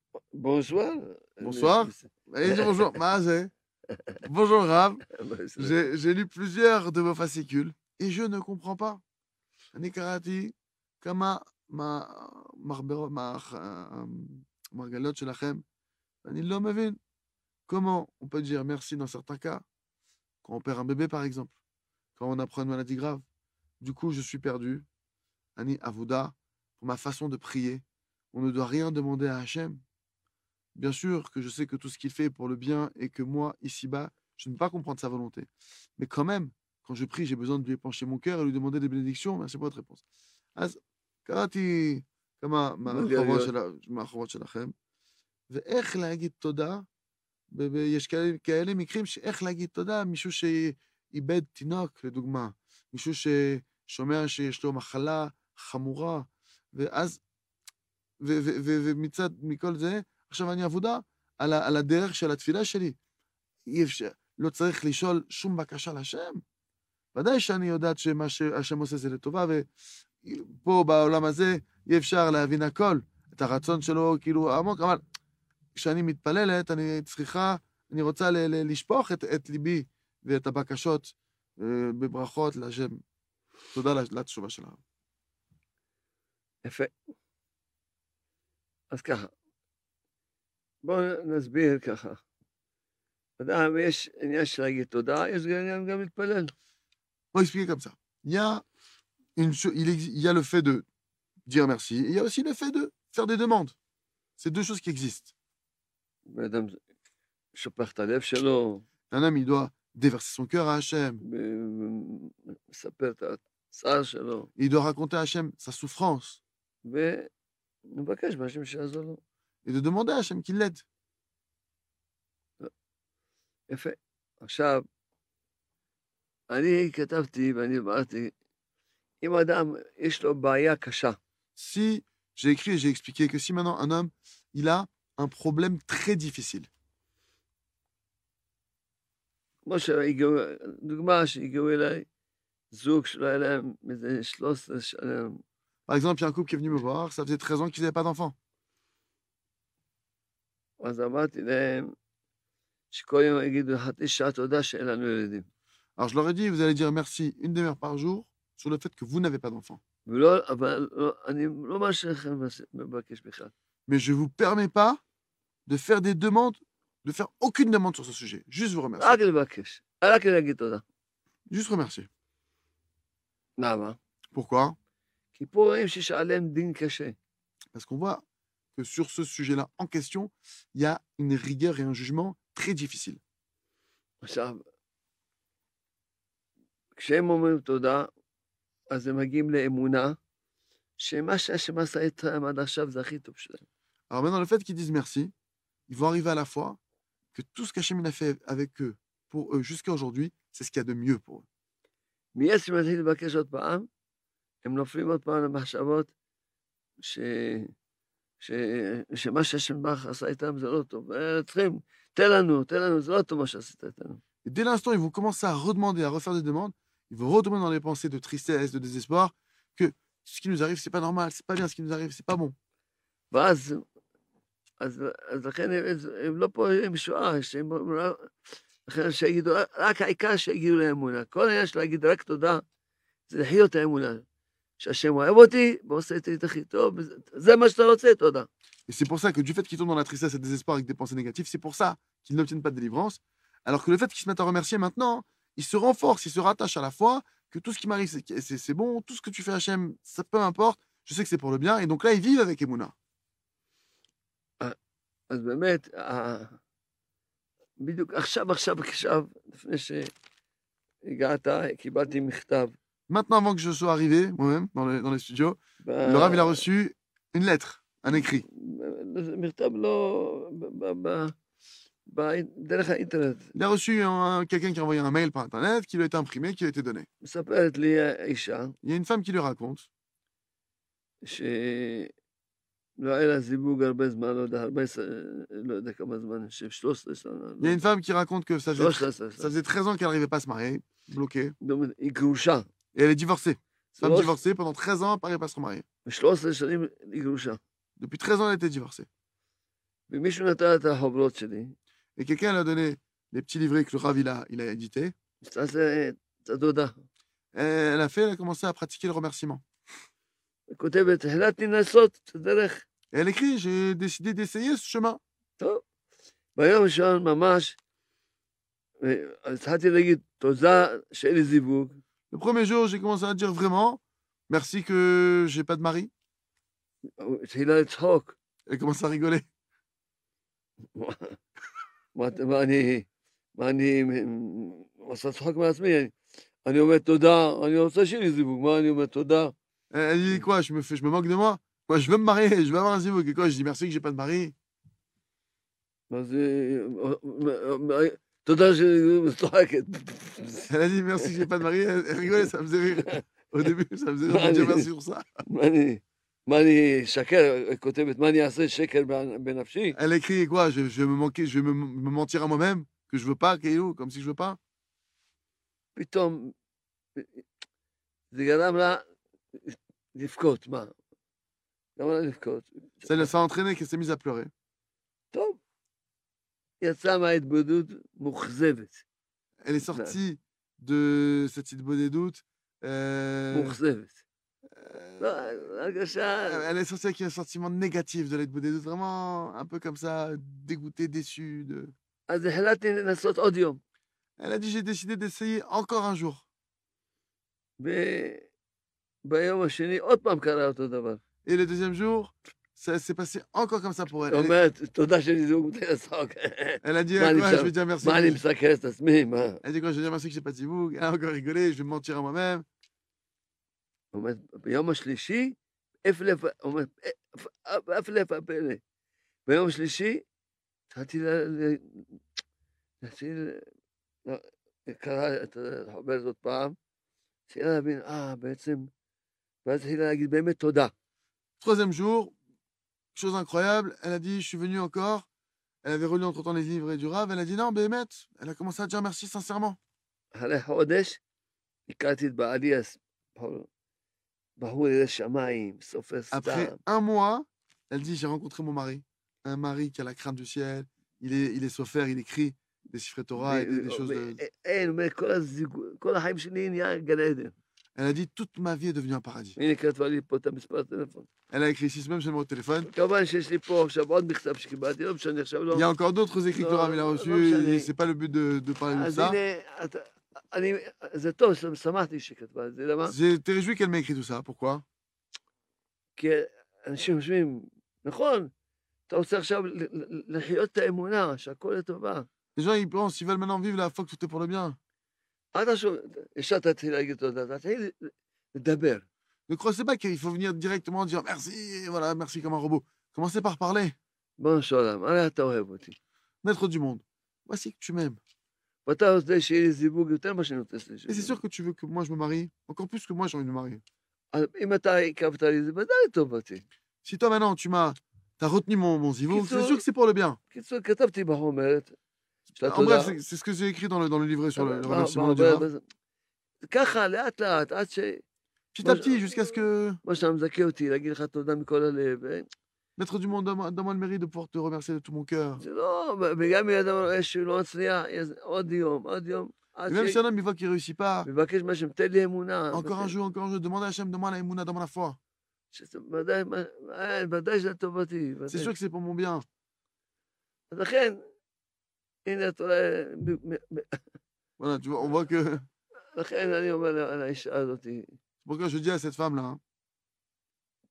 Bonsoir. Euh, Bonsoir. Allez, dis bonjour. Mahazé. Bonjour Rav. euh, J'ai j'ai lu plusieurs de vos fascicules et je ne comprends pas. Nikarati, Kama, Ma, Marbero, Ma, euh, Margalot, Shelachem, Ani lo mevin. Comment on peut dire merci dans certains cas Quand on perd un bébé, par exemple. Quand on apprend une maladie grave. Du coup, je suis perdu. Ani Avuda, pour ma façon de prier. On ne doit rien demander à Hachem. Bien sûr que je sais que tout ce qu'il fait est pour le bien et que moi, ici-bas, je ne peux pas comprendre sa volonté. Mais quand même, quand je prie, j'ai besoin de lui épancher mon cœur et lui demander des bénédictions. Merci pour votre réponse. אז קראתי כמה מהרחובות של- מהרחובות שלכם, ואיך להגיד תודה, ב- ב- יש כאלה- כאלה מקרים שאיך להגיד תודה, מישהו שאיבד תינוק, לדוגמה, מישהו ששומע שיש לו מחלה חמורה, ואז, ו- ו- ו- ומצד, מכל זה, עכשיו אני עבודה על, ה- על הדרך של התפילה שלי. אי אפשר, לא צריך לשאול שום בקשה להשם. ודאי שאני יודעת שמה שהשם עושה זה לטובה, ופה בעולם הזה אי אפשר להבין הכל, את הרצון שלו כאילו עמוק, אבל כשאני מתפללת, אני צריכה, אני רוצה ל- ל- לשפוך את, את ליבי ואת הבקשות אה, בברכות להשם. תודה לש- לתשובה שלך. יפה. אז ככה, בואו נסביר ככה. אדם, יש עניין של להגיד תודה, יש גם עניין גם להתפלל. On va expliquer comme ça. Il y a, une cho- il, exi- il y a le fait de dire merci, et il y a aussi le fait de faire des demandes. C'est deux choses qui existent. בן אדם שופך את הלב שלו, Un homme, il doit déverser son cœur à Hachem, ב- מספר את הצער שלו, il doit raconter à Hachem sa souffrance, ומבקש מהשם שיעזור לו. et de demander à Hachem qu'il l'aide. יפה. עכשיו, אני כתבתי ואני אמרתי, אם אדם יש לו בעיה קשה, Si, j'ai écrit et j'ai expliqué que si maintenant un homme, il a un problème très difficile, כמו שהגיעו, דוגמה שהגיעו אליי, זוג שלא היה להם איזה 13 שנים, par exemple, il y a un couple qui est venu me voir, ça faisait 13 ans qu'ils n'avaient pas d'enfant. אז אמרתי להם, שכל יום יגידו חצי שעה תודה שאין לנו ילדים. Alors je leur ai dit, vous allez dire merci une demi-heure par jour sur le fait que vous n'avez pas d'enfant. ולא, אבל לא, אני לא מאשר לכם מבקש בכלל. mais je ne vous permets pas de faire des demandes, de faire aucune demande sur ce sujet. Juste vous remercier. רק לבקש, רק להגיד תודה. Juste remercier. למה? Pourquoi כי פה רואים שיש עליהם דין קשה. Parce qu'on voit que sur ce sujet-là en question, il y a une rigueur et un jugement très difficile. עכשיו, כשהם אומרים תודה, אז הם מגיעים לאמונה, שמה שהשם עשה איתם עד עכשיו זה הכי טוב שלהם. Alors maintenant, le fait qu'ils disent merci, ils vont arriver à la fois que tout ce qu'Hachem il a fait avec eux, pour eux jusqu'à aujourd'hui, c'est ce qu'il y a de mieux pour eux. מיד כשהם מתחילים לבקש עוד פעם, הם נופלים עוד פעם למחשבות ש... ש... שמה שהשם ברוך עשה איתם זה לא טוב. אה, צריכים, תן לנו, תן לנו, זה לא טוב מה שעשית איתנו. Et dès l'instant, ils vont commencer à redemander, à refaire des demandes. Ils vont retomber dans les pensées de tristesse, de désespoir, que ce qui nous arrive, c'est pas normal, c'est pas bien ce qui nous arrive, c'est pas bon. ואז, אז, אז לכן הם, הם לא פה עם שואה, שהם, "אה, לכן שיגידו, רק העיקר שיגידו לאמונה. כל העניין של להגיד רק תודה, זה לחיות האמונה. שהשם אוהב אותי, ועושה את זה הכי טוב, וזה- זה מה שאתה רוצה, תודה. Et c'est pour ça que du fait qu'ils tombent dans la tristesse et le désespoir avec des pensées négatives, c'est pour ça qu'ils n'obtiennent pas de délivrance. Alors que le fait qu'ils se mettent à remercier maintenant, ils se renforcent, ils se rattachent à la foi, que tout ce qui m'arrive, c'est- c'est c'est bon, tout ce que tu fais HM, ça peu importe, je sais que c'est pour le bien. Et donc là, ils vivent avec Emouna. אז באמת, ה... בדיוק עכשיו, עכשיו, עכשיו, לפני שהגעת, קיבלתי מכתב. Maintenant, avant que je sois arrivé, moi-même, dans, le- dans les studios, ב- le Rav, il a reçu une lettre, un écrit. זה מכתב לא... ב- ב- ב- ב- דרך האינטרנט. Il a reçu un- quelqu'un qui a envoyé un mail par Internet, qui lui a été imprimé, qui lui a été donné. מספרת לי האישה, Il y a une femme qui lui raconte שלא לא היה לה זיווג הרבה זמן, לא יודע, הרבה, ש- לא יודע כמה זמן, אני חושב 13 שנה. לא Il y a une femme qui raconte que ça faisait, 13 ça שנה. faisait 13 ans qu'elle n'arrivait pas à se marier, bloquée, זאת אומרת, היא גרושה. et elle est divorcée. Femme divorcée pendant 13 ans, elle paraît pas se remarier. ו-13 שנים לגירושה. Depuis 13 ans, elle était divorcée. ומישהו נתן את החוברות שלי, Et quelqu'un lui a donné les petits livrets que le Rav, il a, il a édité. עשתה את- את הדודה. Elle a fait, elle a commencé à pratiquer le remerciement. היא כותבת, החלטתי לנסות את הדרך. Et elle écrit, j'ai décidé d'essayer ce chemin. טוב. ביום הראשון ממש, אה, התחלתי להגיד, תודה שאין לי זיווג, Le premier jour, j'ai commencé à dire vraiment, merci que j'ai pas de mari. הוא התחילה לצחוק. Elle commence à rigoler. מה אתה- מה אני, מה אני מ- עושה צחוק מעצמי? אני- אני אומר תודה, אני רוצה שיהיה לי זיווג, מה אני אומר tודה? Elle- Elle dit quoi Je me fais, je me moque de moi. Moi, je veux me marier, je veux avoir un zivouk. Et quoi Je dis merci que j'ai pas de mari. אז אה, אה, אה, תודה שהיא צוחקת. Elle a dit merci que j'ai pas de mari. Elle, elle rigolait, ça me faisait rire. Au début, ça me faisait rire de Allez. dire merci pour ça. מה אני, מה אני אשקר, היא כותבת, מה אני אעשה שקר בנ- בנפשי? Elle écrit quoi je, je vais me manquer, je vais me, me mentir à moi-même que je veux pas, Keilou, comme si je veux pas. פתאום זה גרם לה לבכות, מה? גרם לה לבכות. Ça l'a ça a entraîné qu'elle s'est mise à pleurer. טוב, יצאה מההתבודדות מאוכזבת, Elle est sortie de cette idée des doutes. euh, מאוכזבת. euh, לא, הרגשה... elle est sortie avec un sentiment négatif de l'aide des doutes, vraiment un peu comme ça, dégoûtée, déçue. De... אז החלטתי לנסות עוד יום. Elle a dit j'ai décidé d'essayer encore un jour. וביום השני עוד פעם קרה אותו דבר. Et le deuxième jour, ça s'est passé encore comme ça pour elle. היא Elle, אומרת, תודה שלי זוג מתי לצחוק. elle a dit Mal, ah, quoi, il je fait- vais dire merci. מה אני מסקר את עצמי? מה? Elle dit quoi, je vais dire merci que j'ai pas de zibouk. Elle a encore rigolé, je vais me mentir à moi-même. היא אומרת, ביום השלישי, אפלף, אומרת, אפלף הפלא. ביום השלישי, התחלתי ל... ל- התחלתי ל... לא, ל- קרא את החוברת עוד פעם, התחילה להבין, אה, בעצם, ואז התחילה להגיד באמת תודה. Troisième jour, chose incroyable, elle a dit je suis venu encore. Elle avait relu entre-temps les livres et du rave. Elle a dit non, Bémet. Elle a commencé à dire merci sincèrement. אחרי חודש הכרתי את בעלי, הס- בחור- בחור ירא שמיים, סופר Après סתם. un mois, elle dit J'ai rencontré mon mari. Un mari qui a la crainte du ciel. Il est, il est sophère, il écrit des chiffres Torah et des, des ו- choses. ו- de- אין, אומר, כל הזיגו- כל החיים שלי נהיה גן עדן. Elle a dit Toute ma vie est devenue un paradis. הנה כתבה לי פה את המספר הטלפון. Elle a écrit ici même sur mon téléphone. כמובן שיש לי פה עכשיו עוד מכתב שקיבלתי, לא משנה, עכשיו לא. Il y a encore d'autres écrits que le Rav, il a reçus. et C'est pas le but de, de parler de אז ça. הנה, אתה- אני, זה טוב, שמחתי שכתבה את זה, למה? J'étais réjoui qu'elle m'ait écrit tout ça. Pourquoi כי אנשים חושבים, נכון, אתה רוצה עכשיו ל- ל- לחיות את האמונה, שהכול לטובה. Les gens, ils pensent, ils veulent maintenant vivre la foi que tout est pour le bien. אל תחשוב, ישר תתחיל להגיד תודה, תתחיל לדבר. Ne croyez pas qu'il faut venir directement dire merci, et voilà, merci comme un robot. Commencez par parler. בוא של עולם, הרי אתה אוהב אותי. Maître du monde, voici que tu m'aimes. ואתה רוצה שיהיה לי זיווג יותר ממה שאני רוצה שיש Et לי. c'est sûr que tu veux que moi je me marie, encore plus que moi j'ai envie de me marier. אז אם אתה עיכבת לי, זה ודאי לטובתי. Si toi maintenant tu m'as t'as retenu mon, mon zivour, Quitte-le. c'est sûr que c'est pour le bien. בקיצור, כתבתי בחומרת, של En התודה. bref, c'est- c'est ce que j'ai écrit dans le, dans le livret sur le, le ב- remerciement ב- du Rav. ב- ב- ככה, לאט לאט, עד ש... Petit moi, à je- petit, jusqu'à ce que מה שאתה מזכה אותי, להגיד לך תודה מכל הלב. אה? Maître du Monde, donne-moi donne-moi le mérite de pouvoir te remercier de tout mon cœur. זה לא... וגם אם אדם רואה שהוא לא מצליח, אז עוד yom, עוד יום. עד Et même ש... si un homme il voit qu'il réussit pas, מבקש משהו, תן לי אמונה. encore un jour, encore un jour, demande à Hachem, demande à Emouna, demande à la foi. שזה ודאי, מה- אה, ודאי שזה לטובתי. C'est ודאי. sûr que c'est pour mon bien. אז לכן, הנה אתה רואה, ב- מ- מ- Voilà, tu vois, on voit que. לכן אני אומר לה- לאישה הזאת, Pourquoi je dis à cette hein, femme là,